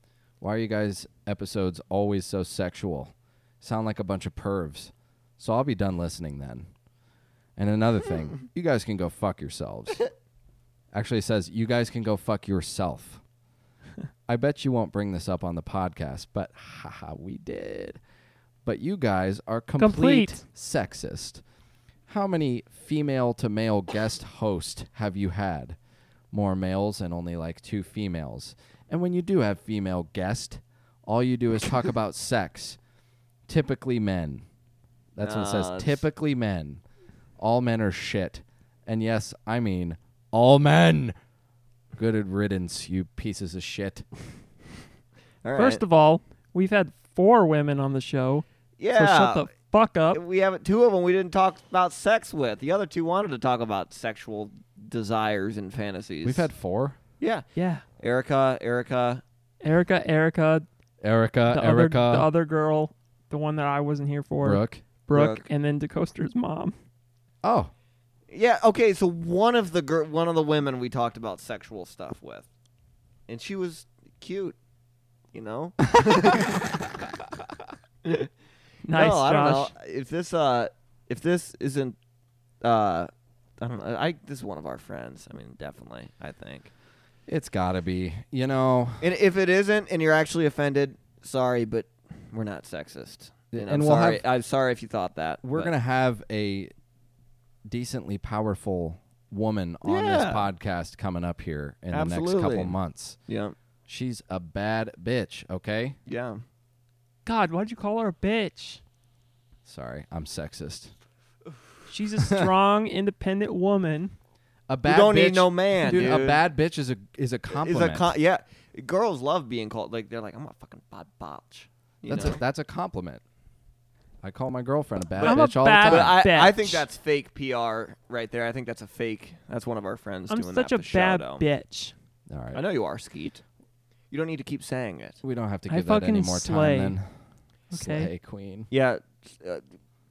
Why are you guys episodes always so sexual? Sound like a bunch of pervs. So I'll be done listening then. And another thing, you guys can go fuck yourselves. Actually it says you guys can go fuck yourself. I bet you won't bring this up on the podcast, but haha, we did. But you guys are Complete. complete. sexist. How many female to male guest hosts have you had? More males and only like two females. And when you do have female guest, all you do is talk about sex. Typically men. That's what it Nah, says. it's- Typically men. All men are shit. And yes, I mean all men. Good riddance, you pieces of shit. All right. First of all, we've had four women on the show. yeah. So shut the fuck up. we have two of them we didn't talk about sex with. The other two wanted to talk about sexual desires and fantasies. We've had four. yeah, Yeah. Erica, Erica. Erica, Erica, Erica, the Uh, Erica, other the other girl, the one that I wasn't here for, Brooke. Brooke, Brooke. and then DeCoster's mom. Oh, Yeah, okay, so one of the gir- one of the women we talked about sexual stuff with. And she was cute, you know? Nice, no, I don't Josh. know. If this uh if this isn't uh I don't know. I this is one of our friends. I mean, definitely, I think. it's gotta be. You know, And if it isn't, and you're actually offended, sorry, but we're not sexist. And, I'm And we'll sorry. have- I'm sorry if you thought that. we're but- gonna have a decently powerful woman on this Yeah. podcast coming up here in the next Absolutely. couple months. Yeah, She's a bad bitch. Okay, yeah. God, why'd you call her a bitch? sorry, I'm sexist. She's a strong, independent woman. A bad. don't bitch, need no man, dude, A dude. bad bitch is a is a Is compliment. a con- yeah. Girls love being called like they're like I'm a fucking bad bitch. you that's know? a that's a compliment. I call my girlfriend a bad I'm a bitch all bad the but time. I, I bitch. think that's fake PR right there. I think that's a fake. That's one of our friends I'm doing such that. a with the show, bad though. bitch. all right. I know you are, Skeet. You don't need to keep saying it. We don't have to I give that any fucking more slay. time then. Okay. Slay queen. Yeah, uh,